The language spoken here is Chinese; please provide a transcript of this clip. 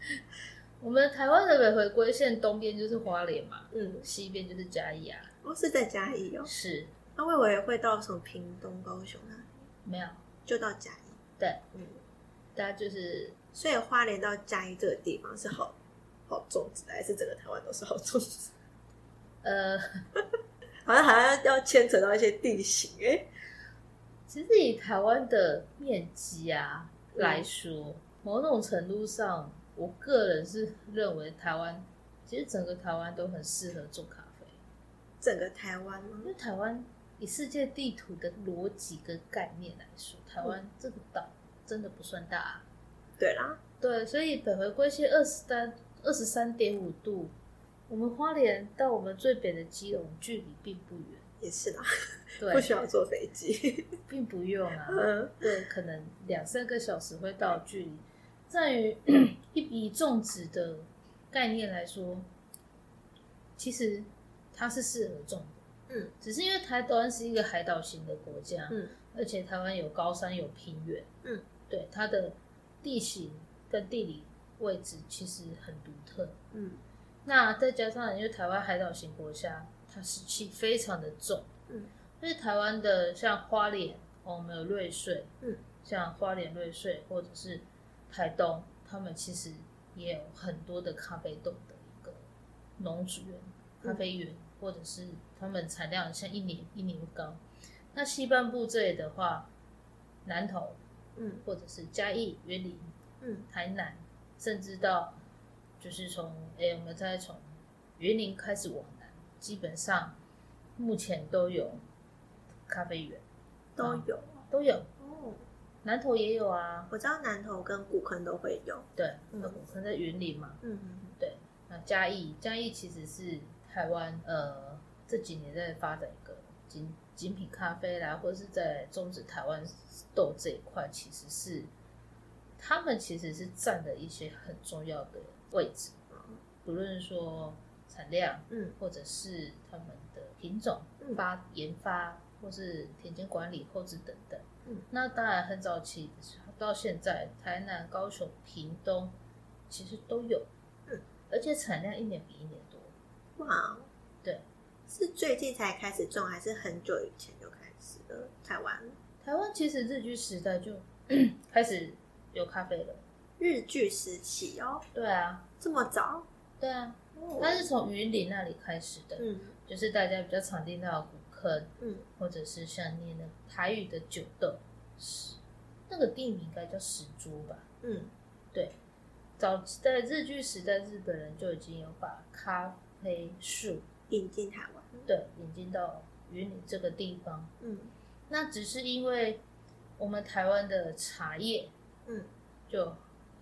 我们台湾的北回归线东边就是花莲嘛，嗯，西边就是嘉义啊。我是在嘉义哦，是，那我以为会到什么屏东、高雄啊，没有就到嘉义。对，嗯，大家就是所以花莲到嘉义这个地方是好好种植的，还是整个台湾都是好种植？呃，好像好像要牵扯到一些地形哎、其实以台湾的面积啊嗯来说，某种程度上，我个人是认为台湾其实整个台湾都很适合种咖啡，整个台湾吗因？为台湾以世界地图的逻辑跟概念来说，台湾这个岛真的不算大啊、对啦，对，所以北回归线二十三二十三点五度，我们花莲到我们最北的基隆距离并不远，也是啦，不需对，要坐飞 机。并不用啊，嗯，对，可能两三个小时会到的距离。在于 一以种植的概念来说，其实它是适合种的，嗯，只是因为台湾是一个海岛型的国家，嗯，而且台湾有高山有平原，嗯，对，它的地形跟地理位置其实很独特，嗯那再加上因为台湾海岛型国家，它湿气非常的重，嗯，因为台湾的像花莲，哦，我们有瑞穗，嗯，像花莲瑞穗或者是台东，他们其实也有很多的咖啡豆的一个农植园、咖啡园，或者是他们产量像一年一年高。那西半部这里的话，南投嗯或者是嘉义、园林，嗯台南，甚至到就是从诶，我们再从云林开始往南，基本上目前都有咖啡园，都有。都有哦，南投也有啊，我知道南投跟古坑都会有。对，嗯那可能在云林嘛，嗯对，那嘉义，嘉义其实是台湾呃这几年在发展一个精精品咖啡啦，或者是在种植台湾豆这一块，其实是他们其实是占了一些很重要的位置，不论说产量，嗯或者是他们的品种嗯发研发，或是田间管理、后置等等。嗯，那当然很早期到现在，台南、高雄、屏东其实都有，嗯，而且产量一年比一年多。哇，哦对，是最近才开始种，还是很久以前就开始了？台湾台湾其实日据时代就 开始有咖啡了，日据时期哦，对啊，这么早？对啊，哦它是从云林那里开始的，嗯就是大家比较常听到的古坑，嗯或者是像念的台语的九豆，是那个地名应该叫石珠吧？嗯对，早期在日据时代，日本人就已经有把咖啡树引进台湾。对引进到云林这个地方。嗯那只是因为我们台湾的茶叶嗯就